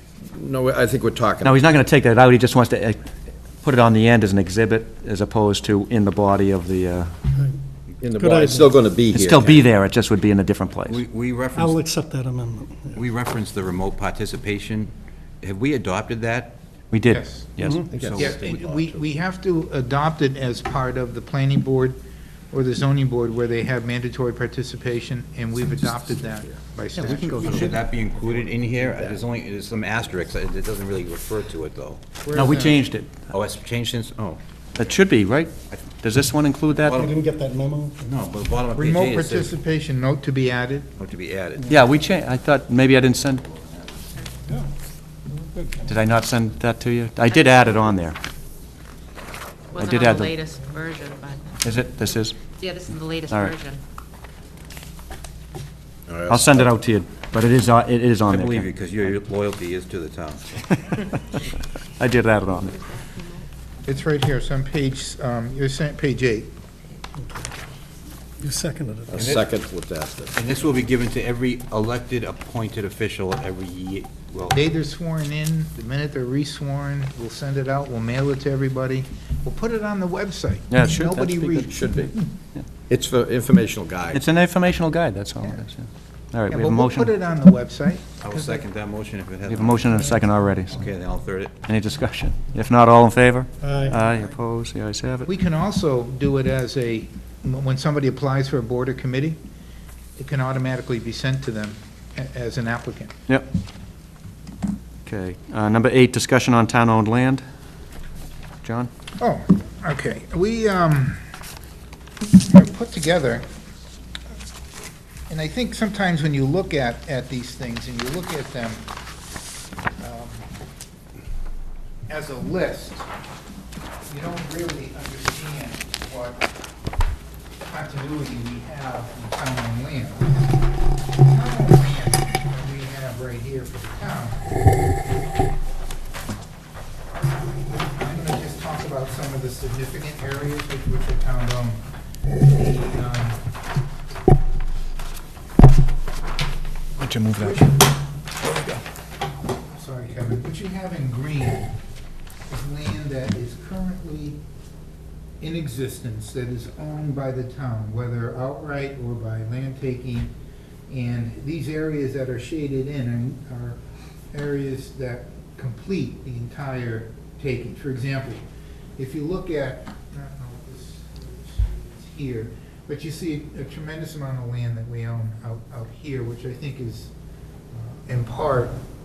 No, I think we're talking. No, he's not going to take that out, he just wants to uh, put it on the end as an exhibit, as opposed to in the body of the, uh, In the Good body, it's still going to be here. it'd still be there, it just would be in a different place. We we I'll referenced, accept that amendment. yeah. we referenced the remote participation. Have we adopted that? We did, Yes. Mm-hmm. yes. So- Yeah, and we, we have to adopt it as part of the planning board or the zoning board where they have mandatory participation, and we've adopted that by statute. So Should that be included in here? There's only, there's some asterisks, it it doesn't really refer to it, though. No, we changed it. Oh, it's changed since, oh, It should be, right? Does this one include You that? didn't get that memo? no, but bottom of page Remote eight, it says, participation, note to be added. oh, to be added. Yeah, we changed, I thought, maybe I didn't send, did I not send that to you? I did add it on there. Wasn't did on add the the- latest version, but, Is it, this is? yeah, this is the latest All right. version. I'll send it out to you, but it is, on- it is on I there. believe you, Ken. because your loyalty is to the town. I did add it on there. It's right here, it's on page, um, you're saying, page eight. You seconded it. A second with that. And this will be given to every elected, appointed official every year, well, Day they're sworn in, the minute they're re-sworn, we'll send it out, we'll mail it to everybody. We'll put it on the website. Yeah, it should- that'd Nobody be good. reads. Should be. It's for informational guide. It's an informational guide, that's all it is. yeah. All right, Yeah, we have a but we'll put motion, it on the website. I will second that motion if it has. we have a motion and a second already. so- Okay, then I'll third it. Any discussion? If not, all in favor? Aye. Aye, opposed, the ayes have it. We can also do it as a, when somebody applies for a board or committee, it can automatically be sent to them a- as an applicant. Yep. Okay, uh, number eight, discussion on town-owned land. John? Oh, okay. We um, have put together, and I think sometimes when you look at, at these things and you look at them um, as a list, you don't really understand what continuity we have in town and land. Town and land that we have right here for the town, I'm going to just talk about some of the significant areas which which are town owned. The, um, Why don't you move What you- Sorry, Kevin, what you have in green is land that is currently in existence that is owned by the town, whether outright or by land taking. And these areas that are shaded in are are areas that complete the entire taking. For example, if you look at, I don't know what this is here, but you see a tremendous amount of land that we own out, out here, which I think is uh, in part,